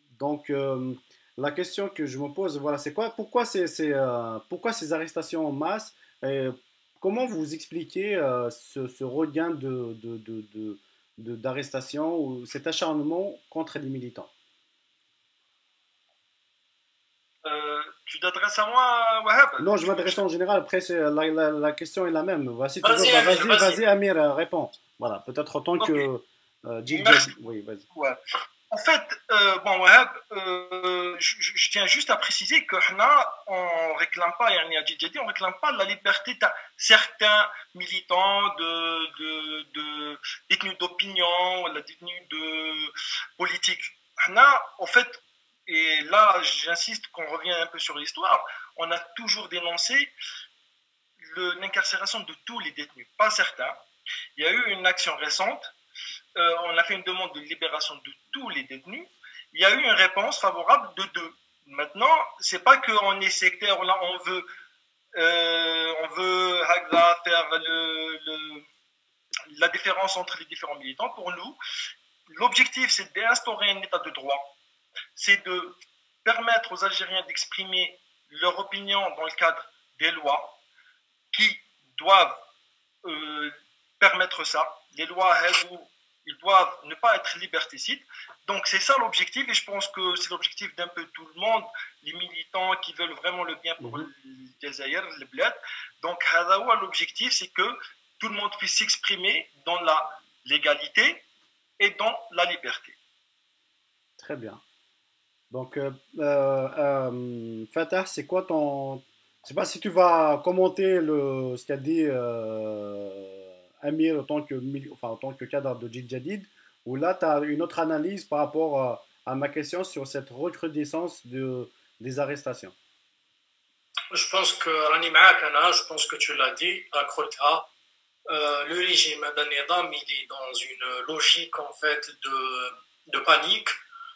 donc la question que je me pose, voilà, c'est quoi Pourquoi ces, pourquoi ces arrestations en masse? Et Comment vous expliquez ce, regain de, ou cet acharnement contre les militants? Tu t'adresses à moi, Wahab? Non, je m'adresse en général. Après, la, la, la, question est la même. Vas-y, vas-y, vas-y, Amir, euh, réponds. Voilà, peut-être autant que euh, Oui, vas-y. Ouais. En fait, euh, bon, Wahab, euh, je, je, tiens juste à préciser que on réclame pas, on réclame pas la liberté de certains militants de, de, de détenus d'opinion, la détenus de politique. en fait, et là, j'insiste qu'on revient un peu sur l'histoire, on a toujours dénoncé l'incarcération de tous les détenus, pas certains. Il y a eu une action récente, euh, on a fait une demande de libération de tous les détenus. Il y a eu une réponse favorable de deux. Maintenant, c'est pas qu'on est sectaire, là, on veut, euh, on veut faire le, la différence entre les différents militants. Pour nous, l'objectif, c'est d'instaurer un état de droit c'est de permettre aux Algériens d'exprimer leur opinion dans le cadre des lois qui doivent euh, permettre ça. Les lois, ils doivent ne pas être liberticides. Donc c'est ça l'objectif et je pense que c'est l'objectif d'un peu tout le monde, les militants qui veulent vraiment le bien pour mhm. les Jazair, le bled. Donc l'objectif c'est que tout le monde puisse s'exprimer dans la légalité et dans la liberté. Très bien. Donc, euh, euh, euh, Fatah, c'est quoi ton. Je sais pas si tu vas commenter le, ce qu'a dit Amir en tant, que, cadre de Jil Jadid, ou là, tu as une autre analyse par rapport à, ma question sur cette recrudescence de, des arrestations. Je pense que, Rani je pense que tu l'as dit, le régime d'Anedam, il est dans une logique en fait de, de panique